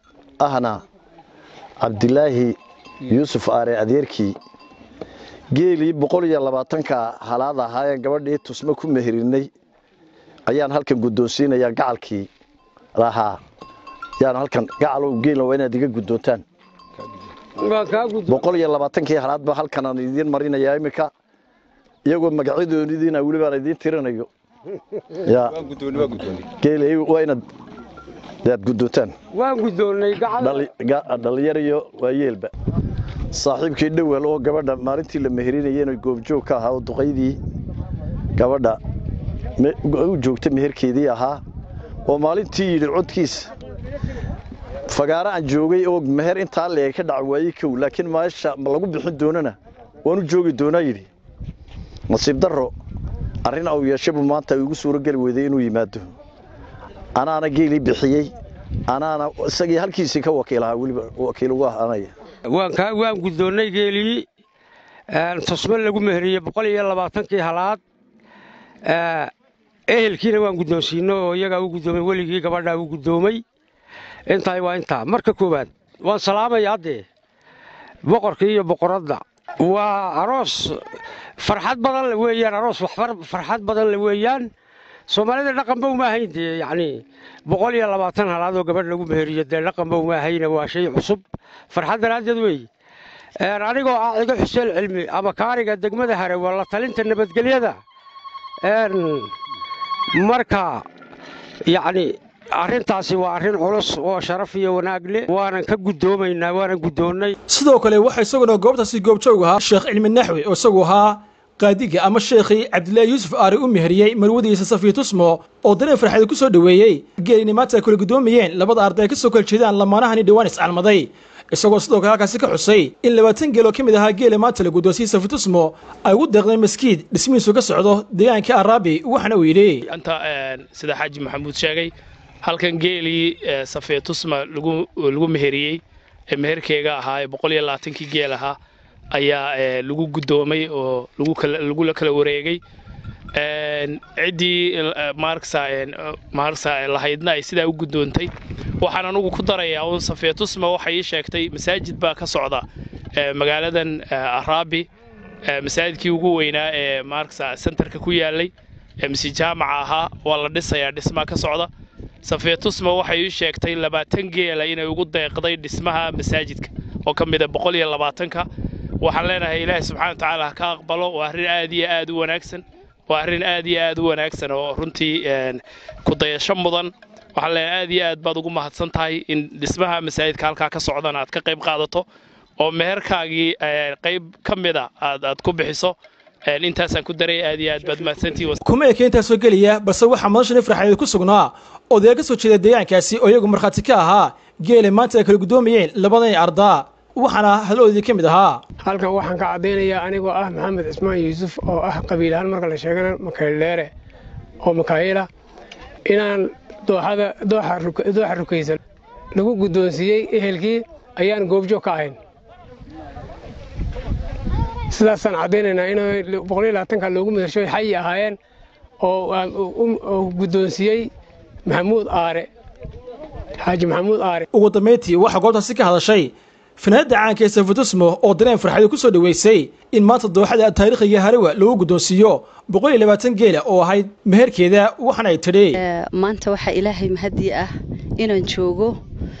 ahna cabdilaahi yuusuf aare adeerkii geelii boqol iyo labaatanka halaad ahaayeen gabadhii tusmo ku meherinay ayaan halkan guddoonsiinayaa gacalkii lahaa. Yaan halkan gacalow geelna waa inaad iga guddoontaan boqol iyo labaatankii halaadba halkanaan idiin marinayaa iminka. Iyagoo magacyadoonidiina welibaan idiin tirinayo. Geelay waa inaad aad guddoontaan dhallinyar iyo waayeelba. Saaxiibkii dhowel oo gabadha maalintii la meherinayeen goobjoog ka ahaa oo duqaydii gabadha. U joogta meherkeedii ahaa oo maalintii yidhi codkiisa fagaara aan joogay oo meher intaa leeg ka dhac waayey kow laakiin meesha ma lagu bixin doonana? Waanu joogi doonaa yidhi. Nasiib darro arrin au yeeshabu maanta igu suuro geli weyday inuu yimaado. Anaana geelii bixiyey anaana isagii halkiisii ka wakiilahaa weliba wakiil ugu ahaanaya waan guddoonnay geelii tusmo lagu meheriyey boqol iyo labaatankii halaad. Ehelkiina waan guddoonsiino oo iyagaa u guddoomay weligii gabadhaa u guddoomay intaay waa intaa marka koowaad waan salaamaya haddee boqorkii iyo boqoradda. Waa aroos farxad badan le weeyaan aroos farxad badan le weeyaan. Soomaalida dhaqanba uma ahayn dee yacnii boqol iyo labaatan halaadoo gabadh lagu meheriyo dee dhaqanba uma ahayna waa shay cusub. Farxad daraaddeed weeye anigoo ah cigo xuseen cilmi ama kaariga degmada hare waa la talinta nabadgelyada. Marka yacni arrintaasi waa arrin culus oo sharaf iyo wanaag leh waanan ka guddoomaynaa waanan guddoonnay. Sidoo kale waxaa isaguna goobtaasi goobjoog ahaa sheekh cilmi naxwi oo isagu ahaa qaadiga ama sheekhii cabdilaahi yuusuf aari u meheriyey marwadiisa safiitusmo oo dareen farxada ku soo dhoweeyey. Geelini maanta ay kula guddoomayeen labada arday ay ka soo kala jeedaan lamaanahani dhowaan iscalmaday isagoo sidoo kale halkaasi ka xusay in labaatan geel oo ka mid ahaa geela maanta la guddoonsiyey safiitusmo ay ugu deeqdeen maskiid dhismihiisu ka socdo deegaanka araabi waxaana uu yidhi anta sida xaaji maxamuud sheegay halkan geelii safeetusma lagu meheriyey ee meherkeega ahaa ee boqol iyo labaatankii geel ahaa ayaa lagu guddoomay oo lagula kala wareegay. Ciddii maarsa lahaydna ay sidaa u guddoontay waxaan anugu ku darayaa uun safeetusma waxay ii sheegtay masaajid baa ka socda magaaladan araabi masaajidkii ugu weynaa ee maarsa sentarka ku yaalay mise jaamaca ahaa waa la dhisayaa dhismaa ka socda safeetusma waxay ii sheegtay labaatan geela inay ugu deeqday dhismaha masaajidka oo ka mida boqol iyo labaatanka. Waxaan leenahay ilaahay subxana watacaala ha ka aqbalo waa arrin aad iyo aad u wanaagsan waa arrin aad iyo aad u wanaagsan oo runtii ku dayasho mudan. Waxaan leenahay aad iyo aad baad ugu mahadsan tahay in dhismaha masaajidka halkaa ka socdana aad ka qayb qaadato oo meherkaagii qayb ka mida aad aad ku bixiso intaasaan ku daray aad iyo aad baad mahadsantihiin kuma eke intaasoo geliya? Balse waxaa madashani farxadeed ku sugnaa. Odaya ka soo jeeda deegaankaasi oo iyagu markhaati ka ahaa geele maanta ay kala guddoomayeen labadan ardaa waxaana hadladoodii ka mid ahaa. Halkan waxaan ka caddaynayaa anigoo ah maxamed cismaan yuusuf oo ah qabiil ahaan marka la sheegana makaydheere oo makaayila. Inaan dooxada dooxa rukaysan lagu guddoonsiiyey ehelkii ayaan goobjoog ka ahayn sidaasaan caddaynaynaa in boqoliyo labaatanka loogu midasho xayi ahaayeen oo guddoonsiiyey maxamuud aare. Xaaji maxamuud aare. Ugu dambayntii waxaa goobtaasi ka hadashay fanaanada caanka ee safitusmo oo dareen farxada ku soo dhoweysay in maanta dooxada taariikhiga harawa lagu guddoonsiiyo boqol iyo labaatan geela oo ahayd meherkeeda waxaana ay tidhi maanta waxaa ilaahay mahadii ah inaan joogo